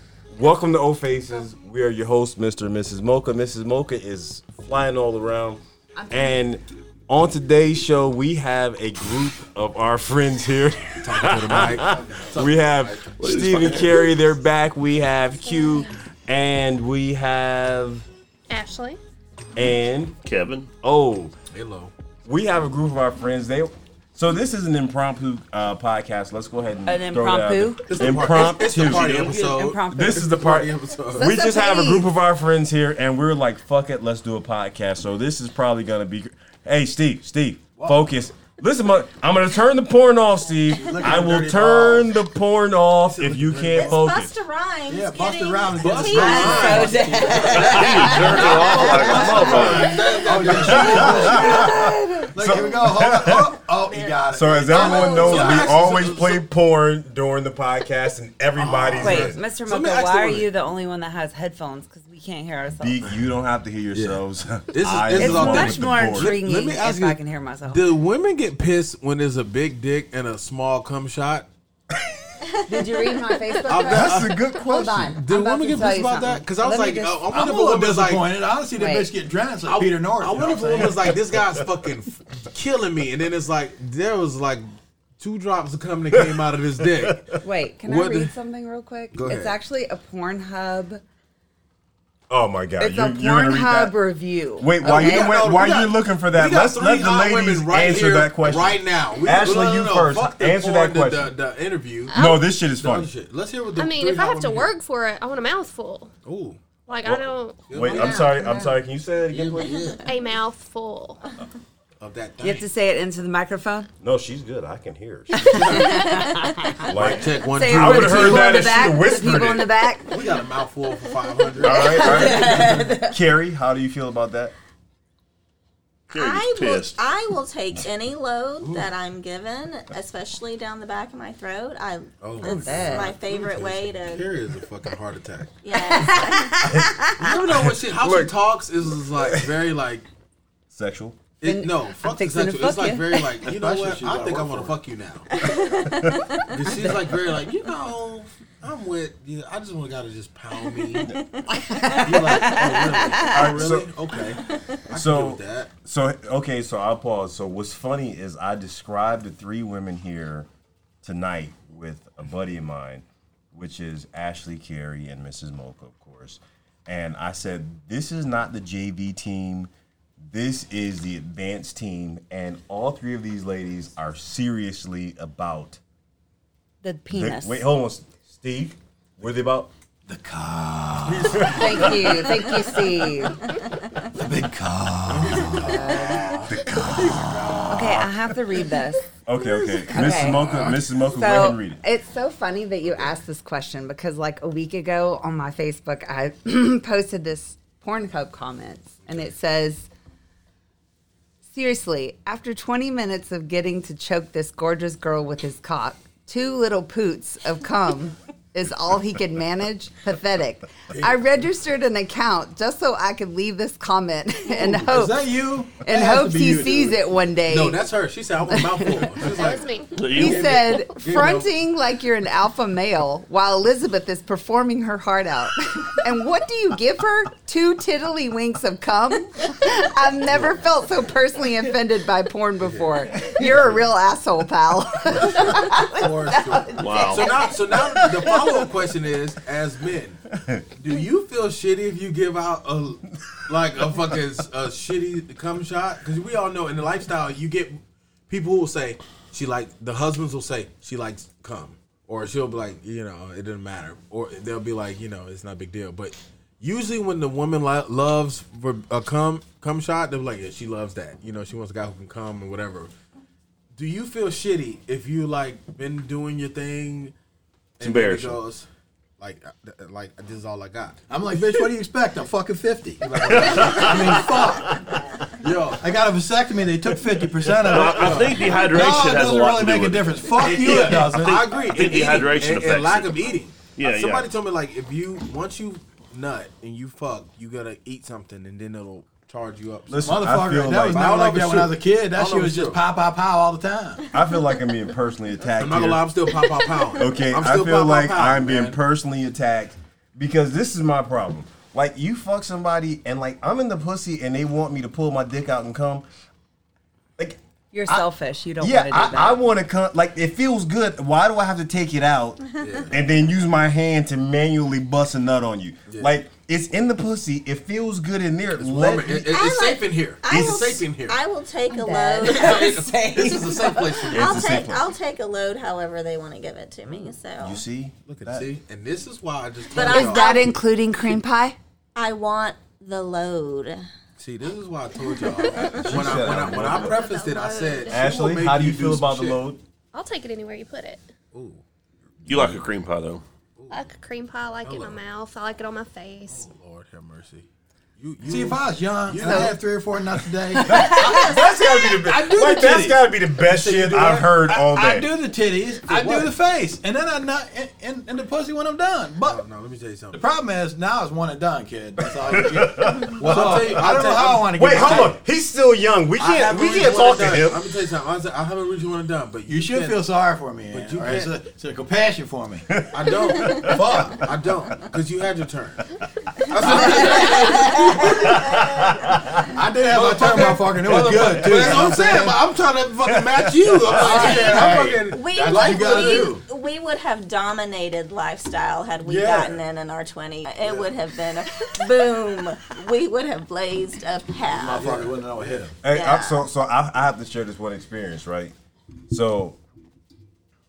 Welcome to Old Faces. We are your hosts, Mr. and Mrs. Mocha. Mrs. Mocha is flying all around. And on today's show, we have a group of our friends here. we have Steve and Carrie, they're back. We have Q, and we have Ashley. and Kevin. oh, Hello. we have a group of our friends. They so this is an impromptu uh, podcast. Let's go ahead and An throw it out there. impromptu? It's the impromptu. par- It's, it's the party You get episode. impromptu. This is the party episode. we That's just okay. have a group of our friends here, and we're like, "Fuck it, let's do a podcast." So this is probably gonna be. Hey, Steve, Steve, focus. Listen, mo- I'm gonna turn the porn off, Steve. Look at I the will dirty turn the porn off if you can't focus. Busta Rhymes. Yeah, Busta getting Rhymes. teased. Busta Rhymes. So dead. Oh, yeah. Look, here we go. Hold on. Oh, oh, he got it. So as everyone knows, we Yeah. always play porn during the podcast, and everybody's Wait, in. Mr. Somebody Mocha, asked why the are woman. you the only one that has headphones? Because we can't hear ourselves. Be- You don't have to hear yourselves. is- I this am is it's all one with thing much the more porn. intriguing Let me ask if you- I can hear myself. Do women get pissed when there's a big dick and a small cum shot? Did you read my Facebook? That's a good Hold question. on. Do I'm about women to get tell pissed you about something. that? Because I was Let me like, just- uh, I I'm wonder a if little woman was like, disappointed. Honestly, the Wait. bitch get drenched like I- Peter Norris. I you know wonder if what a I'm woman was saying? like, this guy's fucking f- killing me, and then it's like there was like two drops of cum that came out of this dick. Wait, can What I the- read something real quick? Go It's ahead. actually a Pornhub. Oh my god! It's you, a you're gonna read that. Pornhub review. Wait, while okay? you No, went, we while got- you're looking for we that, got let's three let the hot women ladies right answer here, that question. right now. We- Ashley, you first. fuck the Answer that porn, the- question. The, the interview. No, this shit is The other funny. shit. Let's hear what the I mean, three if I hot have to women- work for it, I want a mouthful. Ooh. Like I don't Wait, I'm sorry. I'm sorry. Can you say that again, please? a mouthful. Of that You have to thing. say it into the microphone. No, she's good. I can hear her. like, Check one, Say two. it I for the would've heard people that in if she'd the back. have the whispered people in it. the back. We got a mouthful for 500. all right, all right. Carrie, how do you feel about that? Gary's pissed. will. I will take any load that I'm given, especially down the back of my throat. I. Oh, let me it's tell you God. my something. favorite way to. Carrie is a fucking heart attack. Yes. You never know what she, how she Look. talks is, is like very like Sexual. it, no fuck fixing to sexual. It's fuck like you. very like you know That's what what she I gotta think I work want to for. fuck you now. And she's like very like you know I'm with you. I just want to gotta just pound me. You're like oh All right, really? so- really? okay. I so- can do that. So okay, so I'll pause. So what's funny is I described the three women here tonight with a buddy of mine, which is Ashley Carey and Mrs. Mocha, of course. And I said, This is not the JV team. This is the advanced team. And all three of these ladies are seriously about The They- penis. Wait, hold on, Steve. Were they about? Thank you. Thank you, Steve. Okay, I have to read this. Okay, okay. Mrs. Mocha, Mrs. Mocha, go ahead So and read it. it's so funny that you asked this question because like a week ago on my Facebook, I posted this Pornhub comments and it says, "Seriously, after 20 minutes of getting to choke this gorgeous girl with his cock, two little poots of cum." Is all he could manage? Pathetic. I registered an account just so I could leave this comment and Is hope that you? and hopes he sees it one day. No, that's her. She said I want a mouthful. She's That like was me. He You- said, you know. fronting like you're an alpha male while Elizabeth is performing her heart out. and what do you give her? Two tiddly winks of cum? I've never felt so personally offended by porn before. You're a real asshole, pal. "Or so." wow. So now, so now the follow up question is: As men, do you feel shitty if you give out a like a fucking s- a shitty cum shot? Because we all know in the lifestyle, you get people who will say she like the husbands will say she likes cum, or she'll be like, you know, it doesn't matter, or they'll be like, you know, it's not a big deal. But usually when the woman lo- loves for a cum cum shot, they're like, yeah, she loves that. You know, she wants a guy who can cum or whatever. Do you feel shitty if you like been doing your thing? It's embarrassing. Goes, like, uh, th- like this is all I got. I'm like, bitch, what do you expect? I'm fucking 50. I mean, fuck. Yo, I got a vasectomy. They took 50% I, of it. I think No, dehydration it has a doesn't lot really to do make a with it. difference. Fuck you, yeah, it doesn't. I agree. I think And dehydration eating, and, affects and lack it. of eating. Uh, Yeah, yeah. Somebody told me like if you once you nut and you fuck, you gotta eat something and then it'll charge you up. Listen, I feel Motherfucker, that like, was I not don't like know that for when I was a sure. kid. I That don't shit know was for just sure. pow, pow, pow all the time. I feel like I'm being personally attacked. I'm not gonna here. lie, I'm still pop pop pound. Okay, I'm i still feel pop, like pop, pound, I'm being man. personally attacked because this is my problem. Like you fuck somebody and like I'm in the pussy and they want me to pull my dick out and come. Like You're selfish. You don't yeah, want to do that. I, I want to come. Like it feels good. Why do I have to take it out and then use my hand to manually bust a nut on you? Like it's in the pussy. It feels good in there. Warmer. Let It- me- it- I it's like- safe in here. I it's will, safe in here. I will take a dead. load. this is a safe place for me. It's I'll a safe take place. I'll take a load however they want to give it to me. So you see, look at that. See, and this is why I just. But told I- y'all- Is that including cream pie? I want the load. See, this is why I told y'all. when, I, when, I, when I prefaced it, I said, she will Ashley, make how do you do feel some about the shit. load? I'll take it anywhere you put it. Ooh. You like a cream pie though. I like a cream pie. I like it in my mouth. I like it on my face. Oh, Lord have mercy. You, you, See, if I was young You and I know- had three or four nuts a day, I That's gotta be the best. do Like the that's titties. gotta be the best shit I've heard all day. I do the titties, I do the face, and then I nut in, in, in the pussy when I'm done. But Oh. no, let me tell you something. the problem is now it's one and done, kid. That's all you get. well, I'll so, tell you- I I'll tell don't know you- how I I'm- want to get. Wait, it hold straight. on. He's still young. We can't. haven't We reached can't one talk and to done. him. I'm gonna tell you something. Honestly, I haven't reached one and done, but You should can- feel sorry for me. But you you it's, a, can't- it's a compassion for me. I don't. Fuck, I don't, because you had your turn. I I did have my turn, motherfucker. and It was good too. But that's what I'm saying. But I'm trying to fucking match you. I'm like, yeah, I'm fucking. We that's would, what you gotta we, do. we would have dominated lifestyle had we Yeah. gotten in in our 20s. It would have been a boom. We would have blazed a path. Motherfucker wouldn't know what hit him. Hey, Yeah. I, so so I, I have to share this one experience, right? So